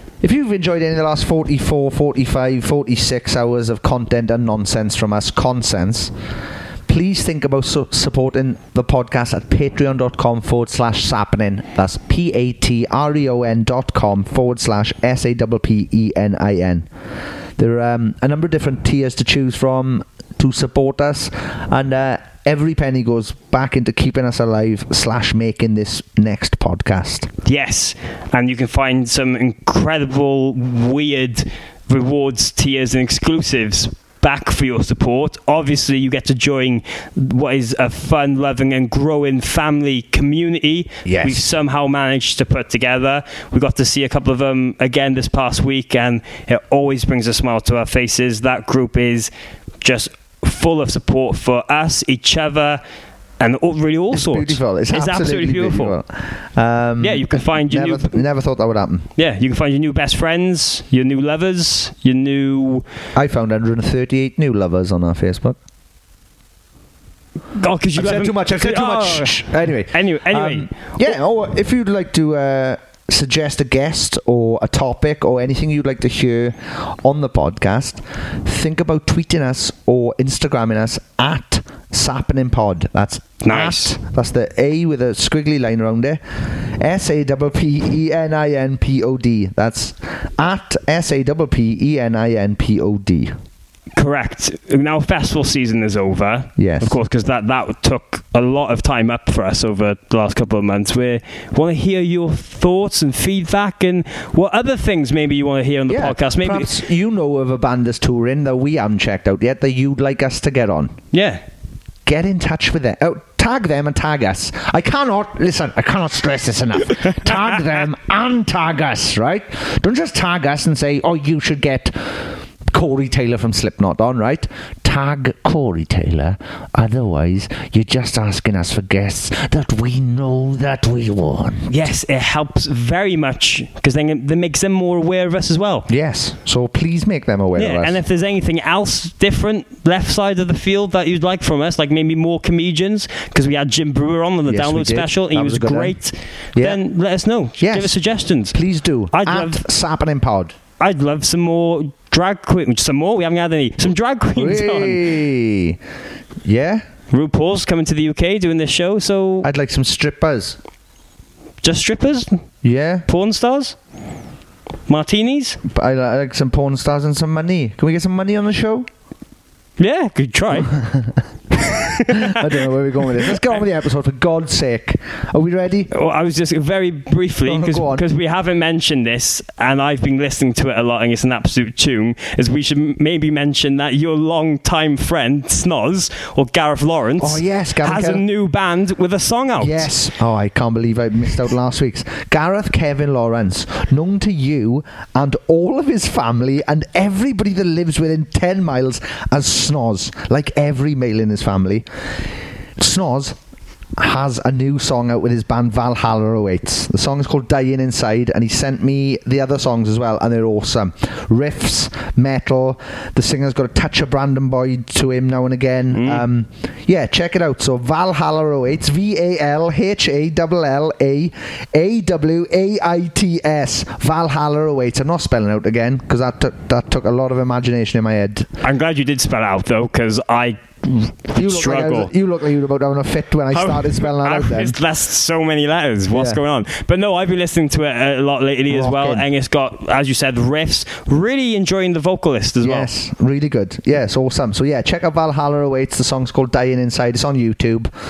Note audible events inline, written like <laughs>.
If you've enjoyed any of the last 44, 45, 46 hours of content and nonsense from us, consense, please think about su- supporting the podcast at patreon.com forward slash sappening. That's P A T R E O N dot com forward slash S A P P E N I N. There are um, a number of different tiers to choose from to support us, and uh, every penny goes back into keeping us alive slash making this next podcast. Yes, and you can find some incredible, weird rewards, tiers, and exclusives back for your support. Obviously, you get to join what is a fun, loving, and growing family community. Yes. We've somehow managed to put together. We got to see a couple of them again this past week, and it always brings a smile to our faces. That group is just full of support for us, each other. And all, really all It's sorts. beautiful. It's, absolutely, beautiful. Um, Yeah, you can find your never, new- th- never thought that would happen. Yeah, you can find your new best friends, your new lovers, your new. I found 138 new lovers on our Facebook. Oh, because you I've said haven't- too much. I've said too much. Ah. Oh. Shh. Anyway. Anyway, anyway. Um, yeah. Oh, if you'd like to uh, suggest a guest or a topic or anything you'd like to hear on the podcast, think about tweeting us or Instagramming us at sappeningpod. That's Nice. at- that's the A with a squiggly line around it. S A P P E N I N P O D. That's at S A P P E N I N P O D. Correct. Now festival season is over. Yes. Of course, because that, that took a lot of time up for us over the last couple of months. We want to hear your thoughts and feedback and what other things maybe you want to hear on the podcast. Maybe. perhaps you know of a band that's touring that we haven't checked out yet that you'd like us to get on. Yeah. get in touch with them. Oh, tag them and tag us. I cannot listen. I cannot stress <laughs> this enough. tag them and tag us. Right? Don't just tag us and say, "Oh, you should get." Corey Taylor from Slipknot on, right? Tag Corey Taylor. Otherwise, you're just asking us for guests that we know that we want. Yes, it helps very much because then it, that makes them more aware of us as well. Yes. So please make them aware Yeah, of us. and if there's anything else different left side of the field that you'd like from us, like maybe more comedians, because we had Jim Brewer on on the Yes, we download did. special and That he was was a good one. great, Yeah. then let us know. Yes. Give us suggestions. please do. I'd At love- <laughs> Sappening Pod. I'd love some more drag queens. Some more? We haven't had any. Some drag queens Hey. Yeah? on. RuPaul's coming to the UK doing this show, so I'd like some strippers. just strippers, Yeah? porn stars. Martinis? But I, li- I like some porn stars and some money. Can we get some money on the show? Yeah, good try. I don't know where we're going with this. Let's get on with the episode for God's sake. Are we ready? well, I was just very briefly Oh, go on. because we haven't mentioned this, and I've been listening to it a lot, and it's an absolute tune. Is we should m- maybe mention that your long-time friend Snoz or Gareth Lawrence, Oh, yes, Gavin has a Kelly. new band with a song out. Yes. Oh, I can't believe I missed out last week's. Gareth Kevin Lawrence, known to you and all of his family and everybody that lives within 10 miles as Snoz, like every male in his family. Snoz has a new song out with his band Valhalla Awaits. The song is called Dying Inside, and he sent me the other songs as well, and they're awesome. Riffs, metal, the singer's got a touch of Brandon Boyd to him now and again. Mm. Um, yeah, check it out. So Valhalla Awaits, V A L H A L L A A W A I T S, Valhalla Awaits. I'm not spelling out again because that, took that took a lot of imagination in my head. I'm glad you did spell it out though, because I You look, like I was- struggle. you look like you were about to have a fit when <laughs> I How- started spelling that I've out then. just lost so many letters. What's Yeah. going on? But no, I've been listening to it a lot lately as well, Rockin'. and it's got, as you said, riffs. Really enjoying the vocalist as well. Yes, really good. Yes, awesome. So yeah, check out Valhalla Awaits. The song's called Dying Inside. It's on YouTube.